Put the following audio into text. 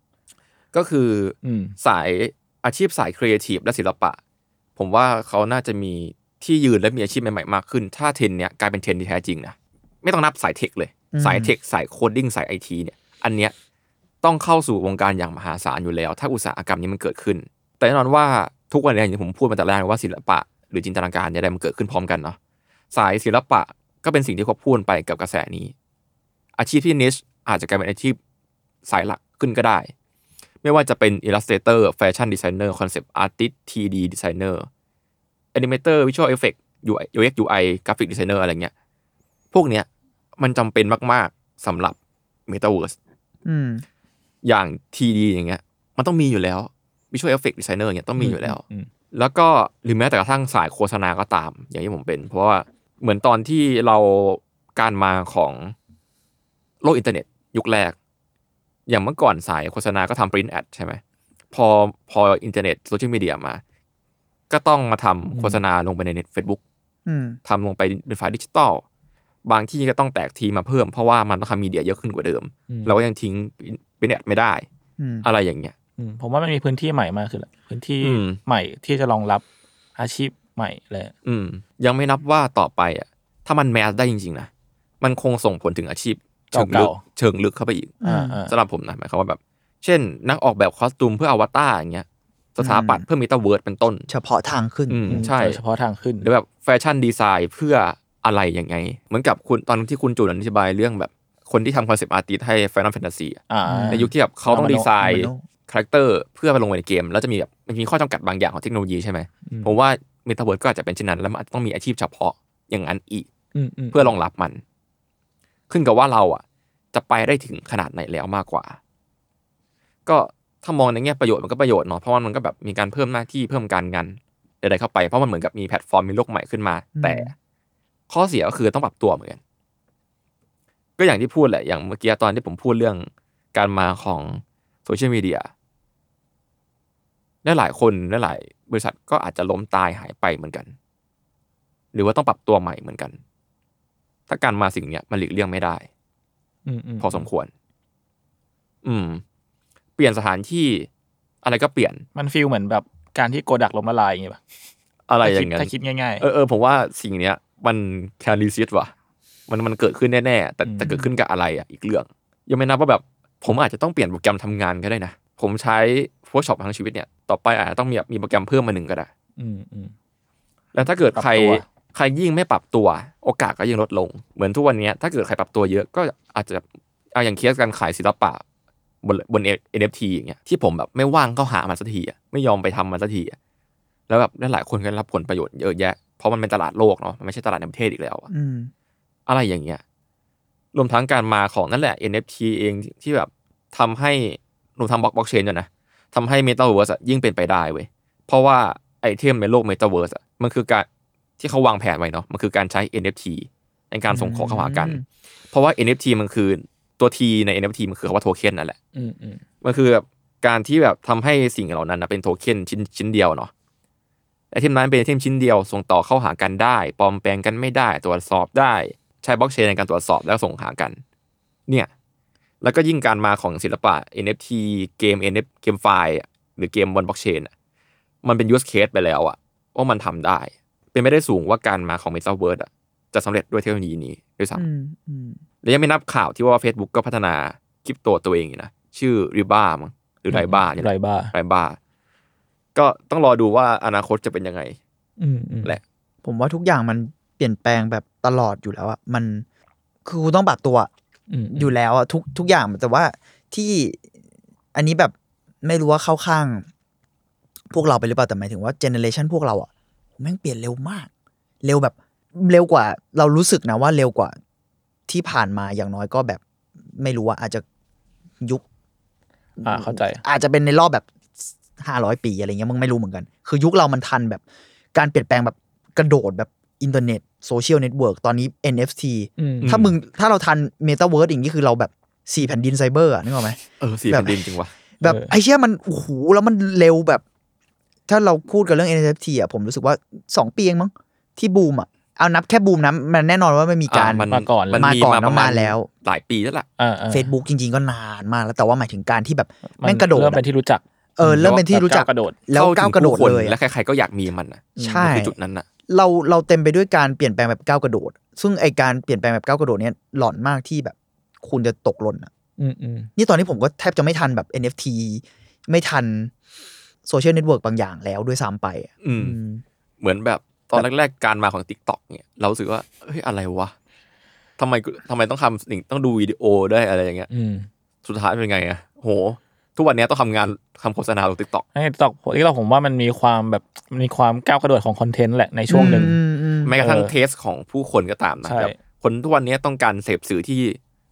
ก็คืออ อืม สายอาชีพสายครีเอทีฟและศิลปะ ผมว่าเขาน่าจะมีที่ยืนและมีอาชีพใหม่ๆมากขึ้น ถ้าเทรนด์เนี้ยกลายเป็นเทรนด์ที่แท้จริงนะ ไม่ต้องนับสายเทคเลย อืม สายเทค สายโคดดิ้ง สายไอทีเนี่ย อันเนี้ยต้องเข้าสู่วงการอย่างมหาศาลอยู่แล้ว ถ้าอุตสาหกรรมนี้มันเกิดขึ้น แต่แน่นอนว่าทุกวันเนี้ยอย่างที่ผมพูดมาแต่แรกว่าศิลปะ หรือจินตนาการเนี่ยอะไรมันเกิดขึ้นพร้อมกันเนาะ สายศิลปะก็เป็นสิ่งที่ควบคู่กันไปกับกระแสนี้ อาชีพที่นิชอาจจะกลายเป็นอาชีพสายหลักขึ้นก็ได้ ไม่ว่าจะเป็น Illustrator Fashion Designer Concept Artist 3D Designer Animator Visual Effect UI UX UI Graphic Designer อะไรเงี้ย พวกเนี้ยมันจำเป็นมาก ๆสำหรับ Metaverse อืม อย่าง 3D อย่างเงี้ย มันต้องมีอยู่แล้ว Visual Effect Designer อย่างเงี้ยต้องมีอยู่แล้ว อืม แล้วก็หรือแม้แต่กระทั่งสายโฆษณาก็ตาม อย่างที่ผมเป็น เพราะว่าเหมือนตอนที่เราการมาของโลกอินเทอร์เน็ต ยุคแรก อย่างเมื่อก่อนสายโฆษณาก็ทำปริ้นแอดใช่ไหมพอพออินเทอร์เน็ตโซเชียลมีเดียมา ก็ต้องมาทำโฆษณาลงไปในเน็ตเฟซบุ๊ก อืม ทำลงไปเป็นฝ่ายดิจิตอลบางที่ก็ต้องแตกทีมมาเพิ่มเพราะว่ามันต้องทำมีเดียเยอะขึ้นกว่าเดิม อืม เราก็ยังทิ้งปริ้นแอดไม่ได้ อืม อะไรอย่างเงี้ย อืมผมว่ามันมีพื้นที่ใหม่มากขึ้นแหละพื้นที่ อืม ใหม่ที่จะรองรับอาชีพใหม่เลย อืม ยังไม่นับว่าต่อไปอ่ะ ถ้ามันแมสได้จริง ๆ นะ มันคงส่งผลถึงอาชีพเชิงลึก เก่า เชิงลึกเข้าไปอีก อ่า สำหรับผมนะหมายความว่าแบบ เช่น นักออกแบบคอสตูมเพื่ออวตารอย่างเงี้ยสถาปัตย์เพื่อมิตาเวิร์ดเป็นต้น เฉพาะทางขึ้น อืม ใช่ เฉพาะทางขึ้น หรือแบบแฟชั่นดีไซน์เพื่ออะไรยังไง เหมือนกับคุณตอนที่คุณจูนอธิบายเรื่องแบบ คนที่ทำคอนเซปต์อาร์ติสให้แฟน a ลแฟนตาซี อ่า ในยุคที่แบบเขาต้อง เอามาโน ดีไซน์ เอามาโน คาแรคเตอร์เพื่อไปลงไปในเกม แล้วจะมีแบบมันมีข้อจำกัดบางอย่างของเทคโนโลยีใช่ไหมผมว่าเมตาเวิร์ดก็อาจจะเป็นเช่นนั้นแล้วมันอาจจะต้องมีอาชีพเฉพาะอย่างนั้นอีก อืมอืม เพื่อรองรับมัน ขึ้นกับว่าเราอ่ะ จะไปได้ถึงขนาดไหนแล้วมากกว่า ก็ถ้ามองในแง่ประโยชน์มันก็ประโยชน์เนาะเพราะว่ามันก็แบบมีการเพิ่มหน้าที่เพิ่มการงานใดๆเข้าไป เพราะมันเหมือนกับมีแพลตฟอร์มมีโลกใหม่ขึ้นมา อืม แต่ข้อเสียก็คือต้องปรับตัวเหมือนกัน ก็อย่างที่พูดแหละ อย่างเมื่อกี้ตอนที่ผมพูดเรื่องการมาของโซเชียลมีเดียและหลายคนและหลายบริษัทก็อาจจะล้มตายหายไปเหมือนกัน หรือว่าต้องปรับตัวใหม่เหมือนกัน ถ้าการมาสิ่งเนี้ยมันหลีกเลี่ยงไม่ได้ อืมอืม พอสมควร อืม เปลี่ยนสถานที่อะไรก็เปลี่ยน มันฟีลเหมือนแบบการที่โกดักล้มละลายอย่างเงี้ยป่ะ อะไรอ ถ้าคิด ย่างถ้าคิดเงี้ยง่าย เออเออผมว่าสิ่งเนี้ย มันแคลิซิตว่ะ มันมันเกิดขึ้นแน่ๆแต่ อืม จะเกิดขึ้นกับอะไรอ่ะอีกเรื่อง ยังไม่นับว่าแบบ ผมอาจจะต้องเปลี่ยนโปรแกรมทำงานก็ได้นะ ผมใช้ Photoshop ทั้งชีวิตเนี่ยต่อไปอาจจะต้องมีแบบมีโปรแกรมเพิ่มมาหนึ่งก็ได้ ๆอืมอืม แล้วถ้าเกิดใคร ปรับตัว ใครยิ่งไม่ปรับตัว โอกาสก็ยิ่งลดลง เหมือนทุกวันเนี้ยถ้าเกิดใครปรับตัวเยอะก็อาจจะเอาอย่างเคสการขายศิลปะบนบน NFT อย่างเงี้ยที่ผมแบบไม่ว่างเข้าหามันสักทีอะไม่ยอมไปทำมันสักทีอะแล้วแบบหลายๆคนก็ได้รับผลประโยชน์เยอะแยะเพราะมันเป็นตลาดโลกเนาะมันไม่ใช่ตลาดในประเทศอีกแล้วอะ อืม อะไรอย่างเงี้ย รวมทั้งการมาของนั่นแหละ NFT เองที่แบบทำให้รวมทั้งบล็อกบล็อกเชนด้วยนะทำให้ Metaverse อะยิ่งเป็นไปได้เว้ย เพราะว่าไอเทมในโลก Metaverse อะมันคือการที่เขาวางแผนไว้เนาะมันคือการใช้ NFT ในการส่งของเข้าหากัน อืม เพราะว่า NFT มันคือตัว T ใน NFT มันคือคำว่าโทเค็นนั่นแหละ อืมอืม มันคือแบบการที่แบบทำให้สิ่งเหล่านั้นนะเป็นโทเค็นชิ้นชิ้นเดียวเนาะไอเทมนั้นเป็นไอเทมชิ้นเดียว ส่งต่อเข้าหากันได้ ปลอมแปลงกันไม่ได้ ตรวจสอบได้ ใช้บล็อกเชนในการตรวจสอบแล้วส่งหากัน เนี่ย แล้วก็ยิ่งการมาของศิลปะ NFT เกม NFT เกมไฟล์อะหรือเกมบนบล็อกเชนอะมันเป็น use case ไปแล้วอะว่ามันทำได้ เป็นไม่ได้สูงว่าการมาของ Metaverse อะจะสำเร็จด้วยเทคโนโลยีนี้ด้วยซ้ำ อืมอืม และยังไม่นับข่าวที่ว่า Facebook ก็พัฒนาคริปโตตัวเองอยู่นะ ชื่อริบ้ามั้งหรือไรบ้าเนี่ยแห ไร ละ บ้า ไรบ้า ก็ต้องรอดูว่าอนาคตจะเป็นยังไง อืมอืม แหละ ผมว่าทุกอย่างมันเปลี่ยนแปลงแบบตลอดอยู่แล้วอะมันคือกูต้องปรับตัว มม อยู่แล้วอะทุกทุกอย่างแต่ว่าที่อันนี้แบบไม่รู้ว่าเข้าข้าง พวกเราไปหรือเปล่าแต่หมายถึงว่าเจเนเรชันพวกเราอะแม่งเปลี่ยนเร็วมาก เร็วแบบเร็วกว่า เรารู้สึกนะว่าเร็วกว่าที่ผ่านมาอย่างน้อยก็แบบ ไม่รู้ว่าอาจจะยุค อ่าเข้าใจ อาจจะเป็นในรอบแบบห้าร้อยปีอะไรเงี้ยมึงไม่รู้เหมือนกัน คือยุคเรามันทันแบบการเปลี่ยนแปลงแบบกระโดดแบบอินเทอร์เน็ตโซเชียลเน็ตเวิร์กตอนนี้ NFT อืม ถ้ามึงถ้าเราทันเมตาเวิร์ดอย่างนี้คือเราแบบสี่แผ่นดินไซเบอร์อะนึกออกไหม เออสี่ แบบ แผ่นดินจริงวะ แบบ เออ ไอ้เชี่ยมันโอ้โหแล้วมันเร็วแบบ ถ้าเราพูดกันเรื่อง NFT อ่ะผมรู้สึกว่าสองปีเองมั้งที่บูมอ่ะเอานับแค่บูมนะมันแน่นอนว่ามันมีการ อ่ะ มาก่อนเลย มั มาก่อนแล้ว ประณ มาแล้ว หลายปีแล้วล่ะ อ่าอ่า Facebook จริง ๆก็นานมากแล้วแต่ว่าหมายถึงการที่แบบ มัน แม่งกระโดด เริ่ม อะ เป็นที่รู้จัก เออเริ่มเป็นที่รู้จัก ก้าวกระโดด แล้วก้าวกระโดด ข้ถึงผู้คน เลยอะ และใครๆก็อยากมีมันนะ ใช่ มันคือจุดนั้นน่ะ เราเราเต็มไปด้วยการเปลี่ยนแปลงแบบก้าวกระโดด ซึ่งไอการเปลี่ยนแปลงแบบก้าวกระโดดเนี่ยหลอนมากที่แบบคุณจะตกหล่นอะ อืมอืม นี่ตอนนี้ผมก็แทบจะไม่ทันแบบ NFT ไม่ทันโซเชียลเน็ตเวิร์กบางอย่างแล้วด้วยซ้ำไปอะ อืม อืม เหมือนแบบตอนแรกๆ การมาของ t ิ k t o k เนี่ย เรารู้สึกว่าเฮ้ยอะไรวะทำไมทำไมต้องทำสิ่งต้องดูวิดีโอได้วยอะไรอย่างเงี้ย อืม สุดท้ายเป็นไงอะโห ทุกวันเนี้ยต้องทำงานทำโฆษณาลงติ๊กต็อก ในตอกที่เราผมว่ามันมีความแบบมีความก้าวกระโดดของคอนเทนต์แหละในช่วงหนึ่ง อืมอืม แม้กระทั่ง เออ เทสของผู้คนก็ตามนะ ใช่ แบบคนทุกวันเนี้ยต้องการเสพสื่อที่